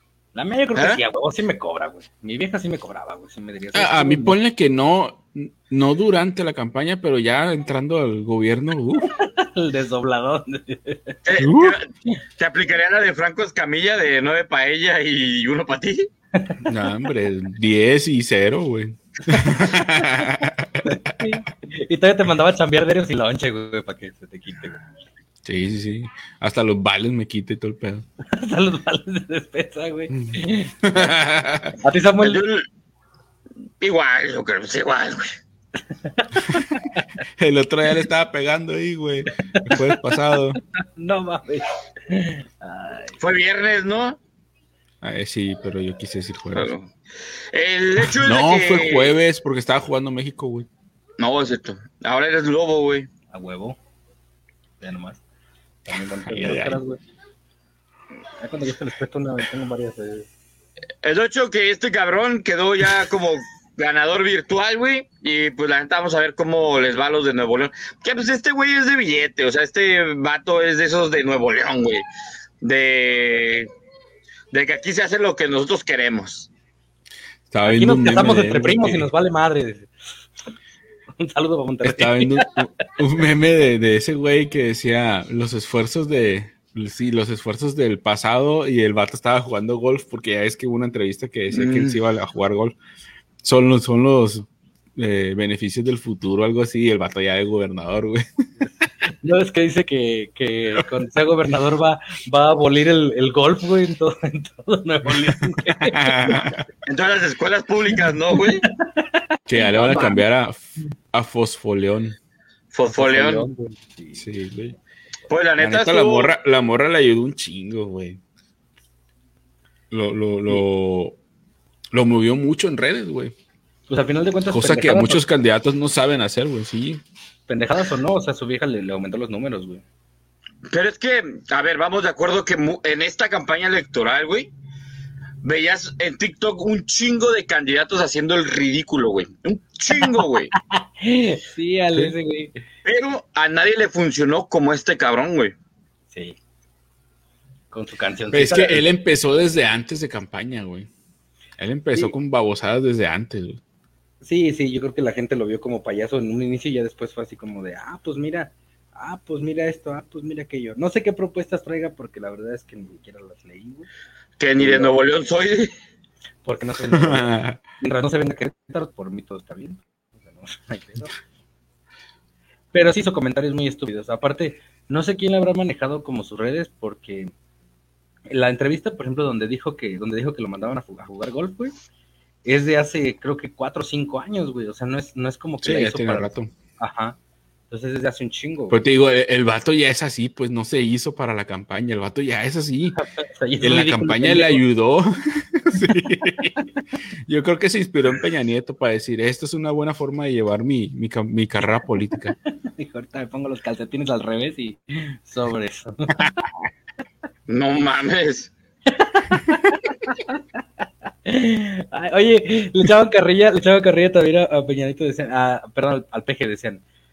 La mía yo creo ¿Eh? que sí, a huevo, sí me cobra, güey. Mi vieja sí me cobraba, güey. Sí me diría. A, a mí ponle que no, no durante la campaña, pero ya entrando al gobierno, uf, El desdoblador. ¿Te, Uh. te- te aplicaría la de Franco Escamilla de nueve para ella y uno para ti? no, hombre, 10 y 0, güey. y todavía te mandaba a chambear diarios y lonche, güey, para que se te quite, güey. Sí, sí, sí. Hasta los vales me quita y todo el pedo. Hasta los vales de despensa, güey. A ti, Samuel. Igual, yo creo que es igual, güey. El otro día le estaba pegando ahí, güey. El jueves pasado. No mames. Ay, Fue viernes, ¿no? Ay, sí, pero yo quise decir jueves. Claro. El hecho es de No, que- fue jueves porque estaba jugando México, güey. No, es cierto. Ahora eres lobo, güey. a huevo. Ya nomás. También güey. Ya cuando yo te les presto una, tengo varias. eh. El hecho que este cabrón quedó ya como ganador virtual, güey. Y pues la neta vamos a ver cómo les va a los de Nuevo León. Que pues este güey es de billete, o sea, este vato es de esos de Nuevo León, güey. De, de que aquí se hace lo que nosotros queremos. Estaba Aquí nos casamos de entre primos que- y nos vale madre. Un saludo para Monterrey. Estaba viendo un, un meme de, de ese güey que decía los esfuerzos de. Sí, los esfuerzos del pasado y el vato estaba jugando golf porque ya es que hubo una entrevista que decía que él se iba a jugar golf. Son los, son los eh, beneficios del futuro, algo así, y el vato ya de gobernador, güey. No, es que dice que, que cuando sea gobernador va, va a abolir el, el golf, güey, en todo, en todo Nuevo León. güey. En todas las escuelas públicas, ¿no, güey? que ya le van a cambiar a, a Fosfoleón. Fosfoleón. Sí. Sí, güey. Pues la La neta, neta, la morra, la morra le ayudó un chingo, güey. Lo, lo, lo, lo movió mucho en redes, güey. Pues al final de cuentas, Cosa que muchos candidatos no saben hacer, güey, sí. pendejadas o no, o sea, su vieja le, le aumentó los números, güey. Pero es que, a ver, vamos de acuerdo que en esta campaña electoral, güey, veías en TikTok un chingo de candidatos haciendo el ridículo, güey. Un chingo, güey. Sí, al ese, güey. Pero a nadie le funcionó como este cabrón, güey. Sí. Con su canción. Pero es que él empezó desde antes de campaña, güey. Él empezó Sí. con babosadas desde antes, güey. Sí, sí, yo creo que la gente lo vio como payaso en un inicio y ya después fue así como de, ah, pues mira, ah, pues mira esto, ah, pues mira aquello. No sé qué propuestas traiga porque la verdad es que ni siquiera las leí, güey. Que ni de Nuevo León soy. Porque no se mientras no se ven a Querétaro, por mí todo está bien. O sea, no. Pero sí hizo comentarios muy estúpidos. Aparte, no sé quién le habrá manejado como sus redes porque la entrevista, por ejemplo, donde dijo que, donde dijo que lo mandaban a, jugar golf, güey, es de hace creo que cuatro o cinco años, güey. O sea, no es, no es como que Sí, la ya tiene para- rato. Ajá. Entonces es de hace un chingo. Pues te digo, el, el vato ya es así, pues no se hizo para la campaña, el vato ya es así. En la campaña le ayudó. Sí. Yo creo que se inspiró en Peña Nieto para decir, esto es una buena forma de llevar mi, mi, mi carrera política. Dijo, ahorita me pongo los calcetines al revés y sobre eso. No mames. Ay, oye, le echaban carrilla, le echaban carrilla también a, a Peñanito, decían, a- perdón, al, al peje decían,